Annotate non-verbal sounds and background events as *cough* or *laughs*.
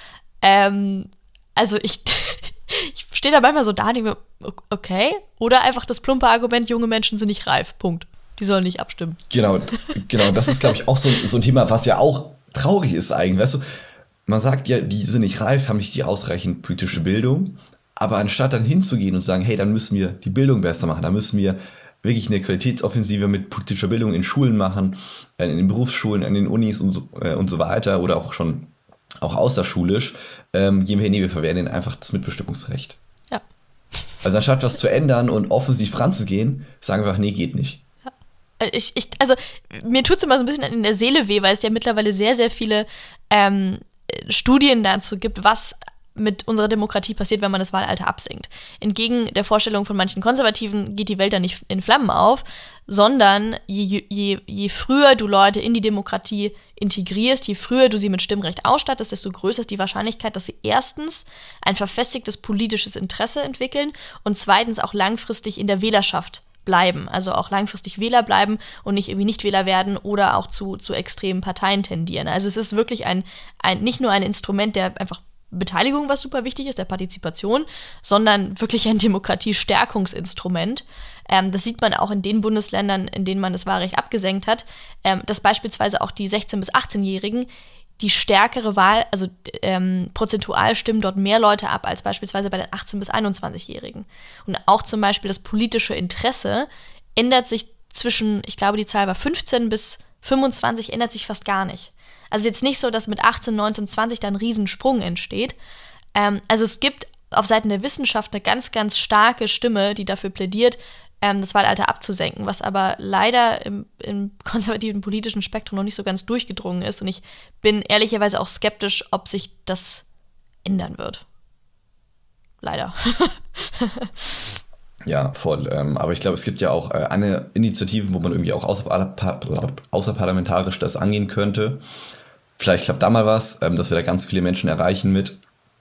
Ähm, also ich, *laughs* ich stehe da manchmal so da und denke mir, okay, oder einfach das plumpe Argument, junge Menschen sind nicht reif, Punkt. Die sollen nicht abstimmen. Genau, genau. Das ist, glaube ich, auch so, so ein Thema, was ja auch traurig ist eigentlich. Weißt du, man sagt ja, die sind nicht reif, haben nicht die ausreichend politische Bildung. Aber anstatt dann hinzugehen und sagen, hey, dann müssen wir die Bildung besser machen, dann müssen wir wirklich eine Qualitätsoffensive mit politischer Bildung in Schulen machen, äh, in den Berufsschulen, an den Unis und so, äh, und so weiter oder auch schon auch außerschulisch, ähm, gehen wir, nee, wir verwehren einfach das Mitbestimmungsrecht. Ja. Also anstatt was zu ändern und offensiv ranzugehen, sagen wir einfach, nee, geht nicht. Äh, ich, ich, also mir tut es immer so ein bisschen in der Seele weh, weil es ja mittlerweile sehr, sehr viele ähm, Studien dazu gibt, was mit unserer Demokratie passiert, wenn man das Wahlalter absenkt. Entgegen der Vorstellung von manchen Konservativen geht die Welt dann nicht in Flammen auf, sondern je, je, je früher du Leute in die Demokratie integrierst, je früher du sie mit Stimmrecht ausstattest, desto größer ist die Wahrscheinlichkeit, dass sie erstens ein verfestigtes politisches Interesse entwickeln und zweitens auch langfristig in der Wählerschaft bleiben, also auch langfristig Wähler bleiben und nicht irgendwie Nichtwähler werden oder auch zu, zu extremen Parteien tendieren. Also es ist wirklich ein, ein, nicht nur ein Instrument der einfach Beteiligung, was super wichtig ist, der Partizipation, sondern wirklich ein Demokratiestärkungsinstrument. Ähm, das sieht man auch in den Bundesländern, in denen man das Wahlrecht abgesenkt hat, ähm, dass beispielsweise auch die 16- bis 18-Jährigen die stärkere Wahl, also ähm, prozentual stimmen dort mehr Leute ab als beispielsweise bei den 18- bis 21-Jährigen. Und auch zum Beispiel das politische Interesse ändert sich zwischen, ich glaube, die Zahl war 15 bis 25, ändert sich fast gar nicht. Also jetzt nicht so, dass mit 18, 19, 20 da ein Riesensprung entsteht. Ähm, also es gibt auf Seiten der Wissenschaft eine ganz, ganz starke Stimme, die dafür plädiert, ähm, das Wahlalter abzusenken, was aber leider im, im, *laughs* konservativen politischen Spektrum noch nicht so ganz durchgedrungen ist. Und ich bin ehrlicherweise auch skeptisch, ob sich das ändern wird. Leider. *laughs* ja, voll. Ähm, aber ich glaube, es gibt ja auch äh, eine Initiative, wo man irgendwie auch außerparlamentarisch das angehen könnte. Vielleicht klappt da mal was, ähm, dass wir da ganz viele Menschen erreichen mit.